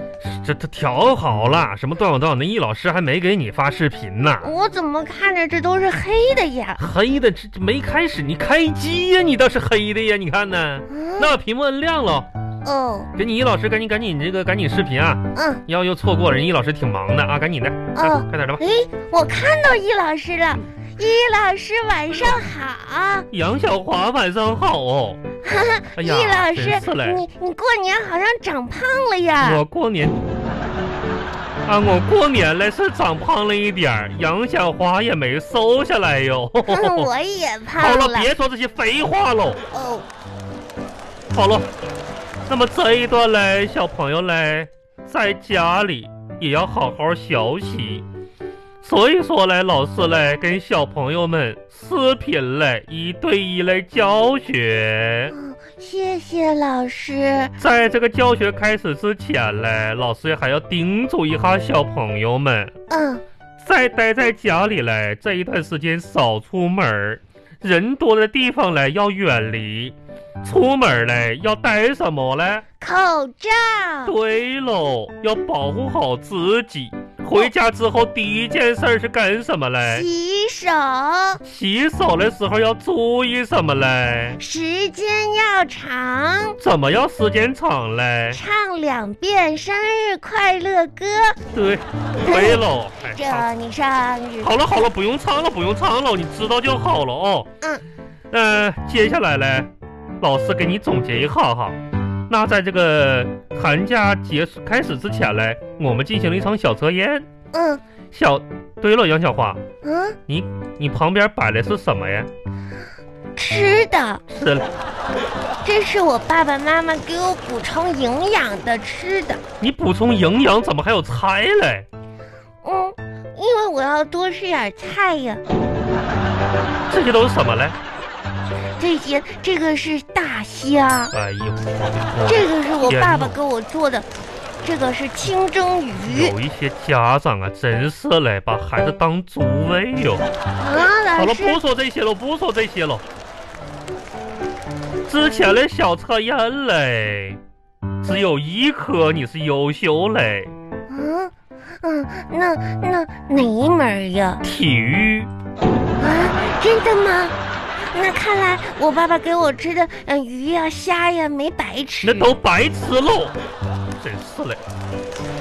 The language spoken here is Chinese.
这这调好了，什么断网断网的，易老师还没给你发视频呢。我怎么看着这都是黑的呀？黑的这这没开始，你开机呀、你倒是黑的呀，你看呢？嗯那屏幕摁亮了，哦，给你易老师赶紧赶紧这个赶紧视频啊，嗯要又错过了，人易老师挺忙的啊，赶紧的，啊哦，快点的吧。哎，我看到易老师了，易老师晚上好。杨小华晚上 好哦，哎易呀，老师真是，嘞，你你过年好像长胖了呀？我过年。啊，我过年了是长胖了一点儿，杨小华也没瘦下来哟。 嗯，我也好胖了，了。别说这些废话喽。哦，好了，那么这一段嘞，小朋友嘞，在家里也要好好学习。所以说嘞，老师嘞跟小朋友们视频嘞一对一嘞教学。谢谢老师。在这个教学开始之前嘞，老师还要叮嘱一下小朋友们，嗯，再待在家里嘞这一段时间少出门儿，人多的地方嘞要远离。出门儿嘞要带什么嘞？口罩。对喽，要保护好自己。回家之后第一件事儿是干什么嘞？洗手，洗手的时候要注意什么嘞？时间要长，怎么要时间长 嘞？唱两遍生日快乐歌，对，对喽。哎祝好你生日。好了好了，不用唱了不用唱了，你知道就好了哦。嗯。呃，接下来嘞，老师给你总结一下哈。那在这个寒假结束开始之前嘞，我们进行了一场小测验。嗯小，对了，杨小花，嗯，你旁边摆的是什么呀？吃的，吃了，这是我爸爸妈妈给我补充营养的吃的。你补充营养，怎么还有菜嘞？嗯，因为我要多吃点菜呀。这些都是什么嘞？这些，这个是大虾，哎呦，这个是我天爸爸哪给我做的，这个是清蒸鱼有一些家长啊，真是嘞，把孩子当猪喂哟。啊。好老了，师，不说这些了，不说这些了。之前的小测验嘞，只有一科你是优秀嘞，嗯嗯，那那哪一门儿呀？体育。啊，真的吗？那看来我爸爸给我吃的，嗯，鱼呀、虾呀，没白吃。啊那都白吃喽，真是嘞。